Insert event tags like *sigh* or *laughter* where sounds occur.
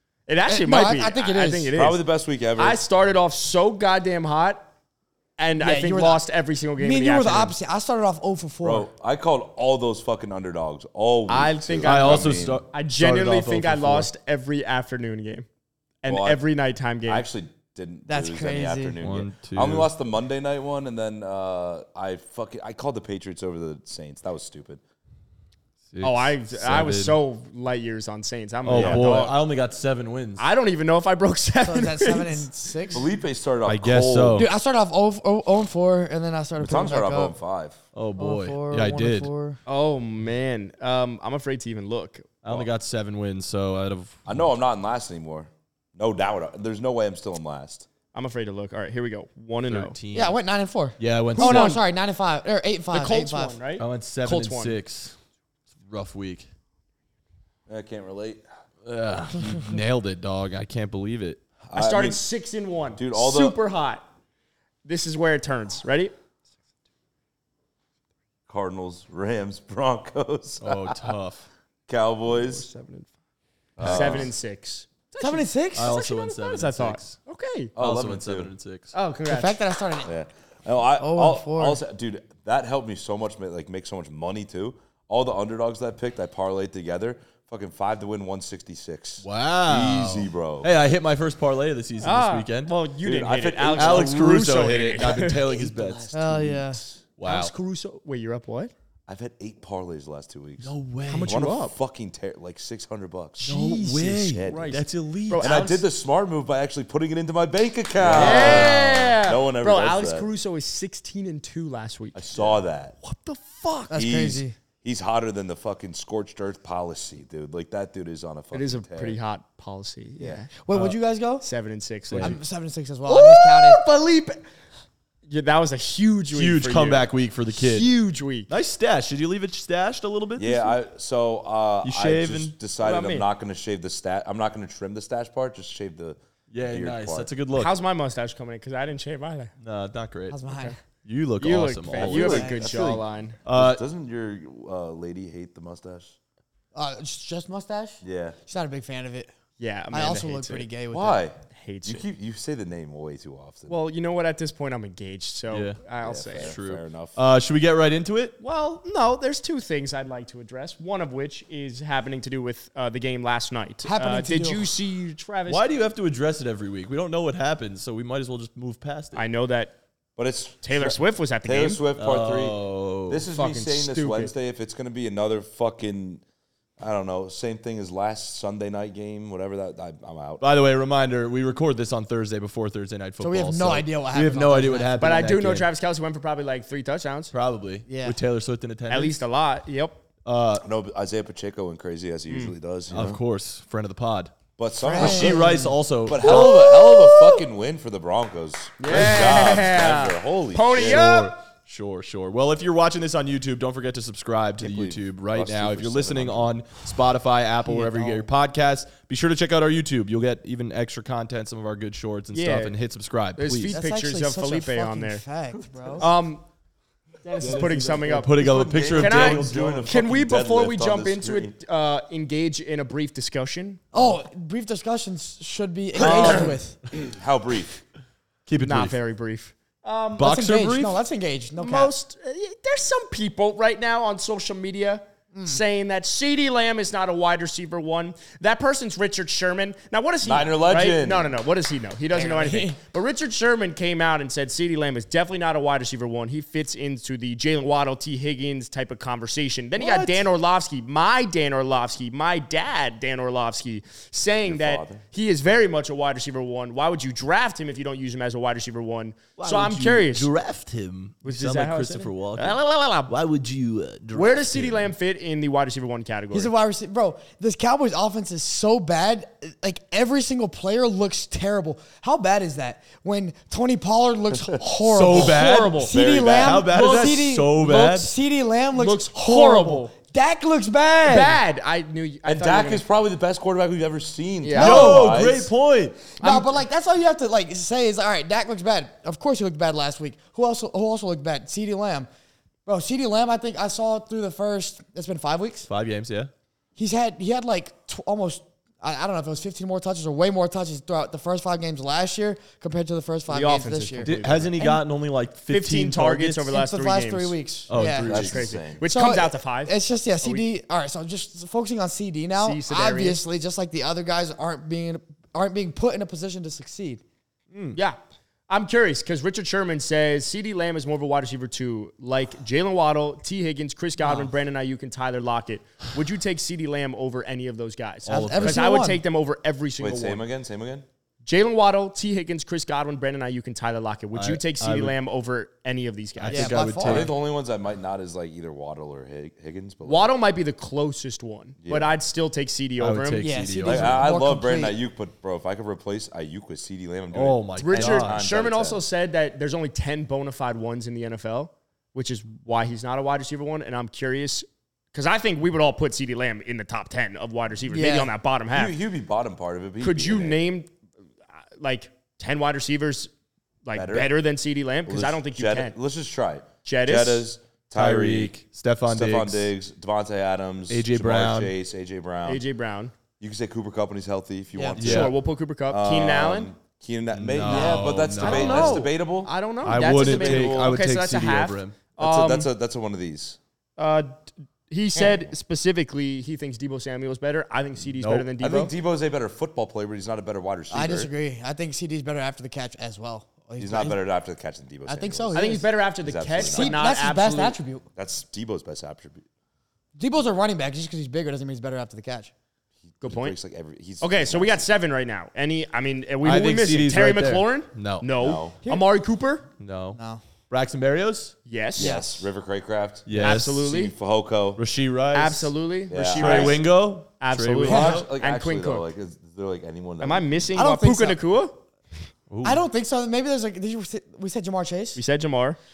it actually Eh, No, might I- be. I think it I is. think it is. Probably the best week ever. I started off so goddamn hot, and I you think were the- lost every single game. Me of and the you were the afternoon. opposite. I started off 0 for 4. Bro, I called all those fucking underdogs. All week. I think I I, also mean, sta- I started genuinely off oh think 0 I for lost every afternoon game and Well, I- every nighttime game. I actually didn't That's lose crazy. any afternoon. One, yet. two. I only lost the Monday night one, and then uh, I fucking I called the Patriots over the Saints. That was stupid. four. oh, I Six, I was seven. so light years on Saints. I'm Oh a boy, dog. I only got seven wins. I don't even know if I broke seven. So is that 7 and wins. 6? Felipe started off. I guess cold. so. Dude, I started off 0, 0, 0 and 4, and then I started Tom putting started back off 0 and up. 5. oh 0 boy, and 4, yeah, I 1 and did. 4. Oh man, um, I'm afraid to even look. I only got seven wins, so out of Oh. I know I'm not in last anymore. No doubt. There's no way I'm still in last. I'm afraid to look. All right, here we go. One and oh. zero. thirteen. Yeah, I went 9 and 4. yeah, I went. Oh, no, seven- sorry. 9 and 5. Or 8 and 5. Uh, The Colts 8 and 5. won, right? I went seven Colts and won. six. It's a rough week. *laughs* I can't relate. Ugh, you nailed it, dog. I can't believe it. I started mean, six and one. dude, all the- super hot. This is where it turns. Ready? Cardinals, Rams, *laughs* Broncos, *laughs* Oh, tough. Cowboys. Seven and Uh, seven and six. 7 and 6? I also went seven. As and I thought. six. Okay. I Oh, also 11 went and seven 2. and six. Oh, The congrats. fact that I started it. Yeah. No, I, Oh, and all- four. also- dude, that helped me so much, ma- like make so much money too. All the underdogs that I picked, I parlayed together. Fucking five to win 166. Wow. Easy, bro. Hey, I hit my first parlay of the season Ah, this weekend. Well, you Dude, didn't I hit think it. Alex, Alex Caruso, hit it. hit and I've been tailing *laughs* his bets. Hell yeah. Wow. Alex Caruso. Wait, you're up what? I've had eight parlays the last two weeks. No way. How much One you of up? fucking tear, like 600 bucks. No way. Christ. That's elite. Bro, And Alex- I did the smart move by actually putting it into my bank account. Yeah. No one ever Bro, does Alex that. Caruso is 16 and two last week. I saw that. what the fuck? That's he's, crazy. He's hotter than the fucking scorched earth policy, dude. Like that dude is on a fucking. It is a tear. pretty hot policy. Yeah. Wait, would you guys go? Seven and six. Like, I'm 7 and 6 as well. I miscounted. Felipe. Yeah, that was a huge, week Huge for you. comeback week for the kid. Huge week. Nice stash. Did you leave it stashed a little bit? this Yeah, week? I, so uh, You I shave just and- decided about I'm me? not going to shave the stat. I'm not going to trim the stash part. Just shave the. yeah, beard nice. Part. That's a good look. How's my mustache coming in? Because I didn't shave either. nah, not great. How's mine? You look You awesome. look fat. all You have over. a good jawline. uh, Doesn't your uh, lady hate the mustache? Uh, just, just mustache? Yeah. She's not a big fan of it. yeah, I Amanda also look hates pretty it. gay with it. Why? Hates you it. keep you say the name way too often. Well, you know what? At this point, I'm engaged, so Yeah. I'll Yeah, say fair, it. Fair enough. uh, should we get right into it? Well, no, there's two things I'd like to address. One of which is happening to do with uh, the game last night. Happening Uh, to did do- you see Travis? Why do you have to address it every week? We don't know what happened, so we might as well just move past it. I know that but it's Taylor Swift was at the Taylor game. Swift part Oh, three. This is me fucking saying this stupid. Wednesday. If it's going to be another fucking, I don't know, same thing as last Sunday night game, whatever that, I, I'm out. By the way, reminder: we record this on Thursday before Thursday night football. we have no idea what We happened have no on idea what Thursday night. happened. But I in do that know game. Travis Kelsey went for probably like three touchdowns, Probably, Yeah. with Taylor Swift in attendance. at least a lot. Yep. No, Isaiah Pacheco went crazy as he Hmm. usually does. You of know? course, friend of the pod. But somehow, Right. Rasheed Rice also. but hell of a hell of a fucking win for the Broncos. Yeah. Good job, Denver. Holy Pony shit. up. Sure, sure. Well, if you're watching this on YouTube, don't forget to subscribe to the believe YouTube right Rusty now. If for you're listening on Spotify, Apple, wherever you get your podcasts, be sure to check out our YouTube. You'll get even extra content, some of our good shorts and Yeah. stuff, and hit subscribe, There's please. feed- That's pictures actually of such a Felipe on fucking there. Fact, *laughs* bro. Um, Dennis is putting something up. Putting up a picture of Can I- Daniel. Daniel's doing a Can we, fucking before deadlift we on jump the into screen. it, uh, engage in a brief discussion? oh, brief discussions should be Uh, engaged with. How brief? Keep it Not brief. very brief. Let's Boxer engage. brief. No, let's engage. No cap. Most uh, there's some people right now on social media saying that C.D. Lamb is not a wide receiver one. That person's Richard Sherman. Now what does he Niner know, legend. No, no, no. What does he know? He doesn't know Apparently. anything. But Richard Sherman came out and said C.D. Lamb is definitely not a wide receiver one. He fits into the Jalen Waddle, T. Higgins type of conversation. Then you got What? Dan Orlovsky, my Dan Orlovsky, my dad Dan Orlovsky, saying that father. he is very much a wide receiver one. Why would you draft him if you don't use him as a wide receiver one? so would I'm you curious. Draft him. Was- is Sound that like how I said Christopher it? Walken. La, la, la, la, la. Why would you? Uh, draft Where does CeeDee him? Lamb fit in the wide receiver one category. He's a wide receiver. Bro, this Cowboys offense is so bad. Like every single player looks terrible. How bad is that? When Tony Pollard looks *laughs* horrible. So bad. Horrible. CD Very bad. Lamb How bad is looks- that? CD So bad. Looks, CD Lamb looks, Looks horrible. horrible. Dak looks bad. bad. I knew. You, I And thought you were Dak gonna- is probably the best quarterback we've ever seen. Yeah. Yo, talent-wise. great point. No, but like that's all you have to like say is all right. Dak looks bad. Of course he looked bad last week. Who else? Who also looked bad? Ceedee Lamb, bro. Ceedee Lamb. I think I saw through the first. It's been five weeks. Five games, yeah. He's had he had like tw- almost. I, I don't know if it was 15 more touches or way more touches throughout the first five games last year compared to the first five The games offense is this year. Did, hasn't he gotten only like 15, 15 targets? targets over the last Since the three last games. three weeks. Oh, yeah. three That's weeks. crazy, insane. which So, comes out to five. It's just yeah, CD. all right, so just focusing on CD now. C, Cedarius. obviously, just like the other guys aren't being aren't being put in a position to succeed. Yeah. I'm curious because Richard Sherman says CD Lamb is more of a wide receiver too, like Jalen Waddle, T. Higgins, Chris Godwin, Brandon Ayuk, and Tyler Lockett. Would you take CD Lamb over any of those guys? All of them. Every Because I single would one. take them over every single Wait, one. same again? Same again? Jalen Waddle, T. Higgins, Chris Godwin, Brandon Ayuk, and Tyler Lockett. Would you I- take I CD would- Lamb over any of these guys? I think Yeah, I by would far. I think take. the only ones I might not is like either Waddle or Hig- Higgins, but like, Waddle might be the closest one, but I'd still take CD I over would him. take Yeah, CD. CD's over Like, him. are I, I more love Brandon complete. Ayuk, but bro, if I could replace Ayuk with CD Lamb, I'm doing Oh it. my Richard god. Sherman Times also out of said that there's only 10 bona fide ones in the NFL, which is why he's not a wide receiver one. And I'm curious because I think we would all put CeeDee Lamb in the top 10 of wide receivers, maybe Yeah. on that bottom half. He, he would be bottom part of it. But he'd Could be you in it. name uh, like 10 wide receivers like better, Better? than CeeDee Lamb? Because I Let's- don't think you Jetta- can. Let's just try. it. Jettas? Jettas, Tyreek, Tyreek, Stephon Stephon Diggs. Diggs, Devontae Adams, A.J. Ja'Marr Brown. Chase, AJ Brown. AJ Brown. You can say Cooper Cup when he's healthy if you Yeah. want to. Um, Yeah. Sure, we'll put Cooper Cup. Keenan Allen. Keenan, that may, yeah, but that's, no. deba- I don't that's know. debatable. I don't know. I That's a wouldn't debatable- take- I would okay, take so that's a CeeDee half. over him. That's, a, that's a that's a one of these. Uh, d- he said specifically he thinks Debo Samuel is better. I think CeeDee's better than Debo. I think Debo's a better football player, but he's not a better wide receiver. I disagree. I think CD's better after the catch as well. He's not better after the catch than Debo. I think so. Samuel is. I think he's better after the He's catch, but absolutely See, not that's his best absolute- attribute. That's Debo's best attribute. Debo's a running back. Just because he's bigger doesn't mean he's better after the catch. Good He point. breaks, like, every- he's- Okay, he's so we got seven right now. Any, I mean, and we, I who we think missing? CD's Terry right there. McLaurin? No. No. No. Amari Cooper? No. No. Braxton Berrios? Yes. Yes, River Craycraft. Yes. Absolutely. Steve Fajoko. Rasheed Rice. Absolutely. Yeah. Rasheed Trey Rice. Wingo. Trey Absolutely. Wingo. Watch, like, And actually, Quinn though, Cook. Like, is there like anyone? that Am I missing I don't Puka think so. Nakua? I don't think so. Maybe there's like did you, say- we said Jamar Chase. We said Jamar.